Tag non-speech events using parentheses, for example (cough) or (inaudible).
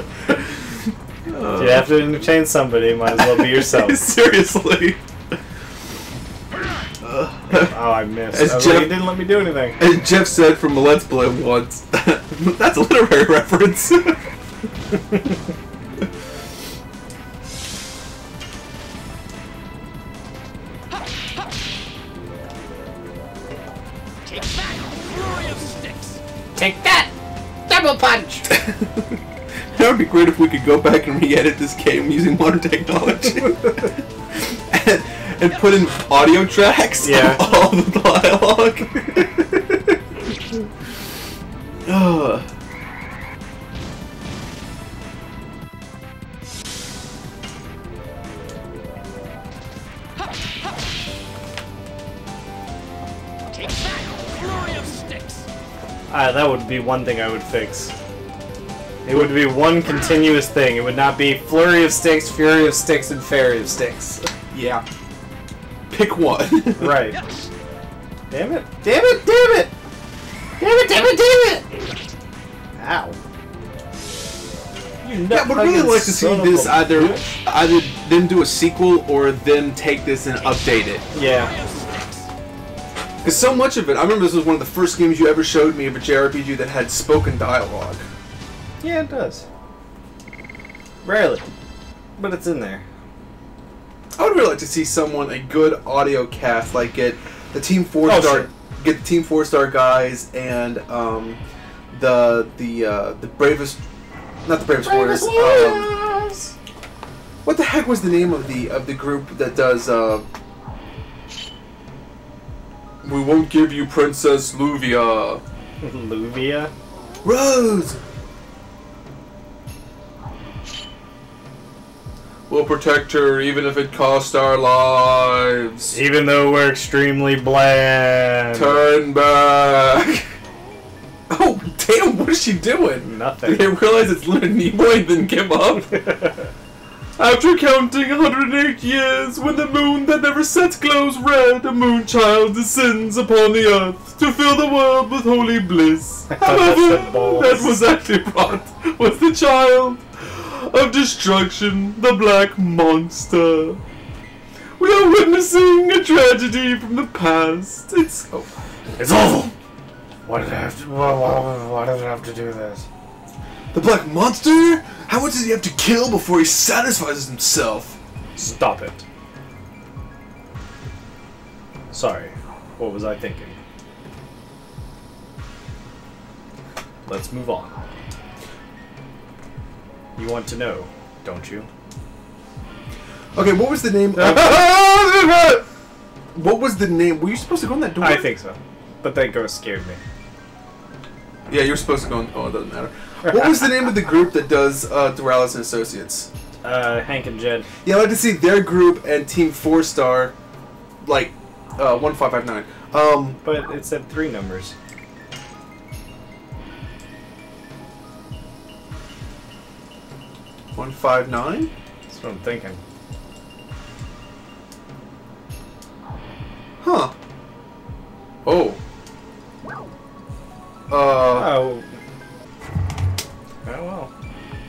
If you have to entertain somebody, might as well be yourself. (laughs) Seriously. Oh, I missed. As I was like, Jeff- it didn't let me do anything. As Jeff said from a Let's Play once, (laughs) that's a literary reference. Go back and re-edit this game using modern technology. and, (laughs) (laughs) and put in audio tracks Yeah. of all the dialogue. Ugh. (laughs) (sighs) Take that, flurry of sticks. Ah, that would be one thing I would fix. It would be one continuous thing. It would not be flurry of sticks, fury of sticks, and fairy of sticks. yeah. Pick one. (laughs) Right. Yes. Damn it! Damn it! Damn it! Damn it! Damn it! Damn it! Ow. You Yeah, I would really like to see this either bitch. either them do a sequel or them take this and update it. Yeah. Flurry of sticks. Because so much of it, I remember this was one of the first games you ever showed me of a JRPG that had spoken dialogue. Yeah, it does. Rarely. But it's in there. I would really like to see someone a good audio cast, like get the Team Four Oh, Star, sure. get the Team Four Star guys and um, the the uh, the bravest, not the bravest, warriors. Um, what the heck was the name of the of the group that does? Uh, we won't give you Princess Luvia. (laughs) Luvia. Rose. We'll protect her even if it costs our lives. Even though we're extremely bland. Turn back. (laughs) Oh, damn, what is she doing? Did Nothing. they realize it's Leonard Nimoy and then give up? (laughs) After counting 108 years, when the moon that never sets glows red, a moon child descends upon the earth to fill the world with holy bliss. (laughs) that However, that was actually brought was the child of destruction, the black monster. We are witnessing a tragedy from the past. It's oh, It's awful. Why did I have to? Why, why, why did I have to do this? the black monster. How much does he have to kill before he satisfies himself? Stop it. Sorry. What was I thinking? Let's move on. You want to know, don't you? Okay, what was the name? (laughs) Of, what was the name? Were you supposed to go in that door? I think so. But that ghost scared me. Yeah, you're supposed to go in. Oh, it doesn't matter. (laughs) What was the name of the group that does uh, Duralis and Associates? Uh, Hank and Jed. Yeah, I like to see their group and Team Four Star, like uh, one five five nine. Um, But it said three numbers. One five nine. That's what I'm thinking. Huh. Oh. Uh, Oh. Oh well.